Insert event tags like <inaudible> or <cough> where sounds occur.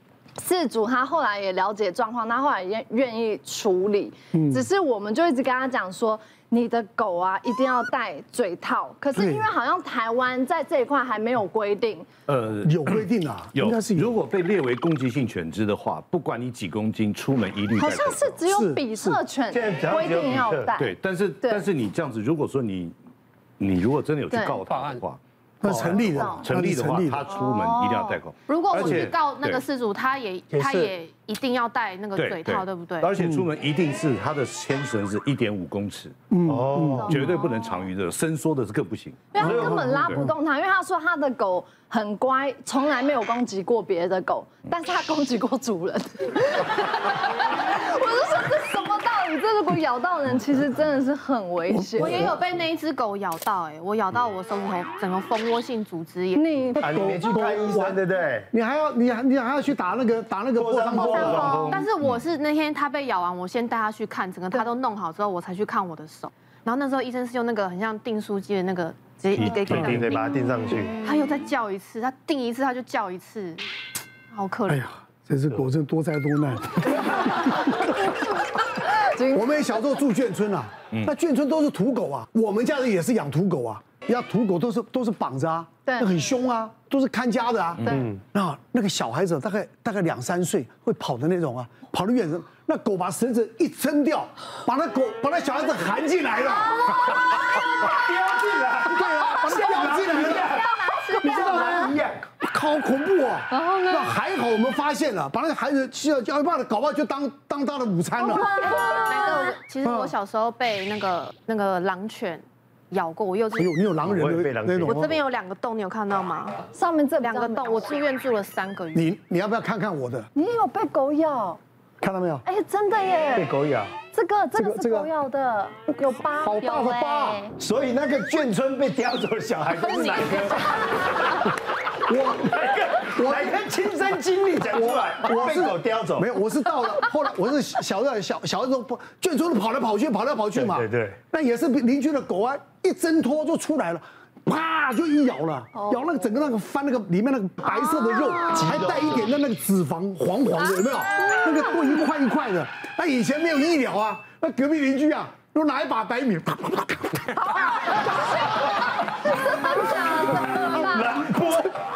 事主他后来也了解状况，他后来也愿意处理。嗯只是我们就一直跟他讲说，你的狗啊一定要戴嘴套。可是因为好像台湾在这一块还没有规定，呃。有规定啊， <laughs> 有应该是，有。如果被列为攻击性犬只的话，不管你几公斤，出门一律戴好口罩像是只有比特犬规定要戴。对，但是但是你这样子，如果说你你如果真的有去对告他的话，那成立的哦，成立的话那是，他出门一定要戴口罩。如果而我且去告那个对事主，他也也是他也一定要戴那个嘴套，对不对？而且出门一定是它的牵绳是一点五公尺，哦，绝对不能长于这个，伸缩的这个不行。因为他根本拉不动它，因为他说他的狗很乖，从来没有攻击过别的狗，嗯但是他攻击过主人。 <laughs> 我就说这什么道理？这如果咬到人，其实真的是很危险我。也有被那一只狗咬到，哎，我咬到我手指头，整个蜂窝性组织炎。你啊，你没去看医生，对不对？你还要你还你还要去打那个打那个破啊伤破风伤，风但是我是那天它被咬完，我先带它去看，整个它都弄好之后，我才去看我的手。然后那时候医生是用那个很像订书机的那个直接嗯一个一个定定的得定。把它定上去。他又再叫一次，他定一次他就叫一次，好可哎怜。呀，这只狗真多灾多 <laughs> 难。我们小时候住眷村啊，那眷村都是土狗啊，我们家人也是养土狗啊，要土狗都是都是绑着啊，对那很凶啊，都是看家的啊。对，那那个小孩子大概大概两三岁会跑的那种啊，跑得远的，那狗把绳子一撑掉，把那狗把那小孩子含进来啊了，叼进来，对啊，把它叼进来了。你知道吗？一样，好恐怖哦！然后呢？那还好我们发现了，把那个孩子吃了，要不然搞不好就当当他的午餐了。那个其实我小时候被那个那个狼犬咬过，我幼哎呦，稚，你有狼我人也的被狼那咬种我哦？这边有两个洞，你有看到吗？ <laughs> 上面这两个洞，我住院住了三个月。你你要不要看看我的？你也有被狗咬？看到没有？哎，真的被耶，狗咬，这个这这个个是这个狗咬的，有哎疤，好啊大的疤！所以那个眷村被叼走的小孩都是哪个？我我哪个亲身经历讲出来？被狗叼走，没有，我是到了后来，我是小的小小的时候不眷村跑来跑去，跑来跑去嘛。对对对那也是邻居的狗啊，一挣脱就出来了。啪就一咬了，咬那个整个那个翻那个里面那个白色的肉，还带一点的那个脂肪，黄黄的，有没有？那个都一块一块的。那以前没有医疗啊，那隔壁邻居啊，都拿一把白米，啪啪啪啪啪难过。